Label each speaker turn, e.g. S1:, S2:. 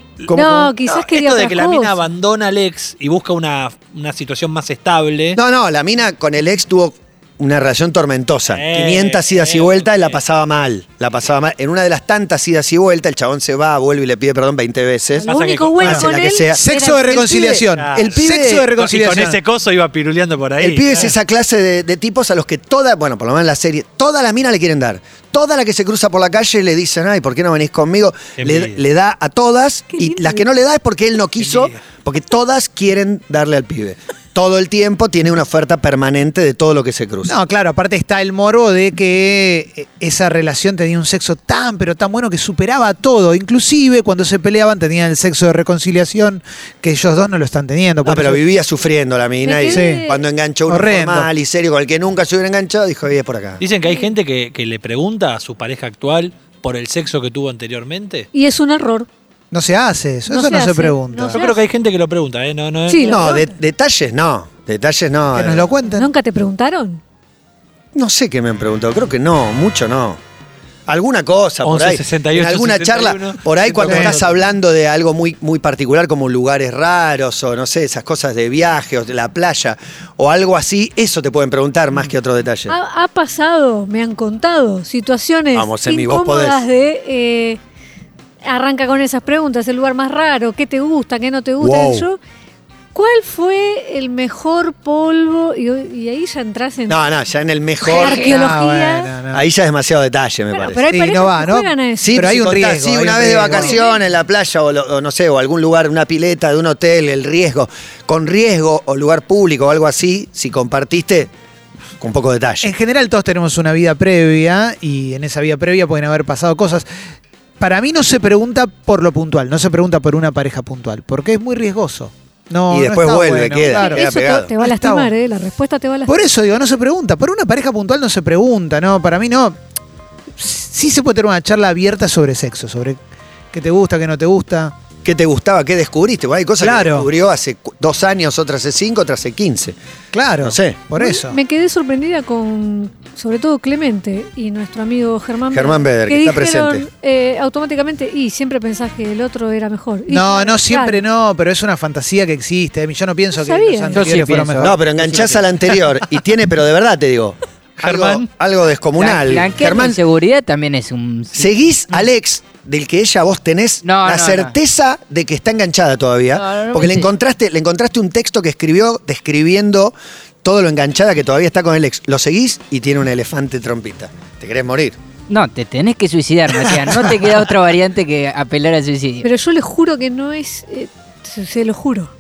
S1: ¿Cómo-
S2: No,
S1: cómo?
S2: quizás
S3: No,
S2: quería
S3: Esto de
S2: otra
S3: que la mina
S2: cosa.
S3: abandona al ex y busca una, una situación más estable.
S1: No, no, la mina con el ex tuvo una relación tormentosa.
S3: Eh,
S1: 500 idas y
S3: eh,
S1: vueltas,
S3: eh.
S1: la pasaba mal. La pasaba mal. En una de las tantas idas y vueltas, el chabón se va, vuelve y le pide perdón 20 veces.
S2: Lo
S3: Pasa que
S2: único
S3: con-
S2: bueno
S1: hace
S2: con
S1: la que
S2: él
S1: sea.
S4: Sexo de
S2: era-
S4: reconciliación.
S3: pibe-
S4: El pibe- sexo de
S3: Y con
S4: reconciliación.
S3: ese coso iba piruleando por ahí.
S1: El pibe es
S3: Ah.
S1: esa clase de, de tipos a los que toda, bueno, por lo menos en la serie, toda la mina le quieren dar. Toda la que se cruza por la calle le dicen, ay, ¿por qué no venís conmigo?
S3: Qué
S1: Le,
S3: envidia.
S1: le da a todas
S2: Qué
S1: y
S2: lindo.
S1: las que no le da es porque él no quiso,
S3: envidia.
S1: porque todas quieren darle al pibe. Todo el tiempo tiene una oferta permanente de todo lo que se cruza.
S4: No, claro, aparte está el morbo de que eh, esa relación tenía un sexo tan, pero tan bueno que superaba todo. Inclusive cuando se peleaban tenían el sexo de reconciliación, que ellos dos no lo están teniendo.
S1: No,
S4: Por
S1: pero
S4: eso-
S1: vivía sufriendo la mina
S2: Me
S1: y
S2: quedé-
S1: cuando enganchó uno
S4: Horrendo.
S1: formal y serio con el que nunca se hubiera enganchado, dijo, "Ey, es por acá.
S3: Dicen que hay gente que, que le pregunta a su pareja actual por el sexo que tuvo anteriormente.
S2: Y es un error.
S4: No se hace eso,
S2: No
S4: eso
S2: se
S4: no se
S2: hace,
S4: pregunta.
S2: no
S3: Yo creo que hay gente que lo pregunta, ¿eh? No, no,
S2: Sí,
S3: no.
S2: lo-
S1: No, de- detalles no. Detalles no. eh.
S4: Que nos lo cuenten.
S2: ¿Nunca te preguntaron?
S1: No sé qué me han preguntado, creo que no, mucho no. Alguna cosa, por
S3: 11,
S1: ahí.
S3: 68,
S1: en alguna
S3: 71,
S1: charla, por ahí cuando
S4: 104.
S1: estás hablando de algo muy, muy particular, como lugares raros, o no sé, esas cosas de viaje, o de la playa, o algo así, eso te pueden preguntar más que otro detalle.
S2: Ha, ha pasado, me han contado, situaciones
S1: Vamos, Emi, vos
S2: incómodas
S1: podés.
S2: de... eh, arranca con esas preguntas, el lugar más raro, qué te gusta, qué no te gusta.
S1: Wow.
S2: Yo, ¿Cuál fue el mejor polvo? Y, y ahí ya entras en
S1: No, no, ya en el mejor.
S2: Jorge. Arqueología.
S4: Ah, bueno, no.
S1: Ahí ya es demasiado detalle, me
S2: Bueno,
S1: parece.
S2: pero
S4: Sí,
S2: hay parejas
S4: no va,
S2: que
S4: ¿no?
S2: juegan a eso.
S1: Sí,
S4: Pero hay
S1: si
S4: un
S1: contás,
S4: riesgo,
S1: Sí,
S4: hay
S1: una vez
S4: un
S1: de
S4: riesgo.
S1: vacación en la playa o, lo- o no sé, o algún lugar, una pileta de un hotel, el riesgo, con riesgo o lugar público o algo así, si compartiste, con poco detalle.
S4: En general todos tenemos una vida previa y en esa vida previa pueden haber pasado cosas. Para mí no se pregunta por lo puntual, no se pregunta por una pareja puntual, porque es muy riesgoso. No,
S1: Y
S4: no
S1: después
S4: está
S1: vuelve,
S4: bueno,
S1: queda.
S4: claro.
S1: queda
S2: Eso te,
S1: pegado.
S2: te va a
S4: Está
S2: lastimar,
S4: bueno.
S2: ¿eh? La respuesta te va a lastimar.
S4: Por eso digo, no se pregunta. Por una pareja puntual no se pregunta, ¿no? Para mí no. Sí se puede tener una charla abierta sobre sexo, sobre qué te gusta, qué no te gusta.
S1: ¿Qué te gustaba? ¿Qué descubriste? Bueno, hay cosas que
S4: Claro.
S1: descubrió hace cu- dos años, otras hace cinco, otras hace quince.
S4: Claro.
S1: No sé.
S4: Por eso.
S2: Me quedé sorprendida con, sobre todo Clemente y nuestro amigo Germán.
S1: Germán Beder, que está
S2: dijeron,
S1: presente.
S2: eh, automáticamente, y siempre pensás que el otro era mejor. Y
S4: No,
S2: claro,
S4: no, siempre
S2: claro.
S4: no, pero es una fantasía que existe. Yo no pienso
S2: No
S4: que
S2: sabía.
S4: los
S2: Yo
S4: anteriores
S5: sí
S4: fueron
S5: pienso.
S4: mejor.
S1: No, pero enganchás al anterior y tiene, pero de verdad te digo, algo,
S3: Germán.
S1: algo descomunal.
S5: Blan- blanquear la
S1: Germán,
S5: inseguridad también es un...
S1: ¿seguís al ex del que ella vos tenés
S5: Mm. No,
S1: la
S5: no, no.
S1: certeza de que está enganchada todavía?
S5: No, no, no,
S1: porque le
S5: sí.
S1: encontraste, le encontraste un texto que escribió describiendo todo lo enganchada que todavía está con el ex. Lo seguís y tiene un elefante trompita. Te querés morir.
S5: No, te tenés que suicidar, Matías. No te queda otra variante que apelar al suicidio.
S2: Pero yo le juro que no es. eh, se, se lo juro.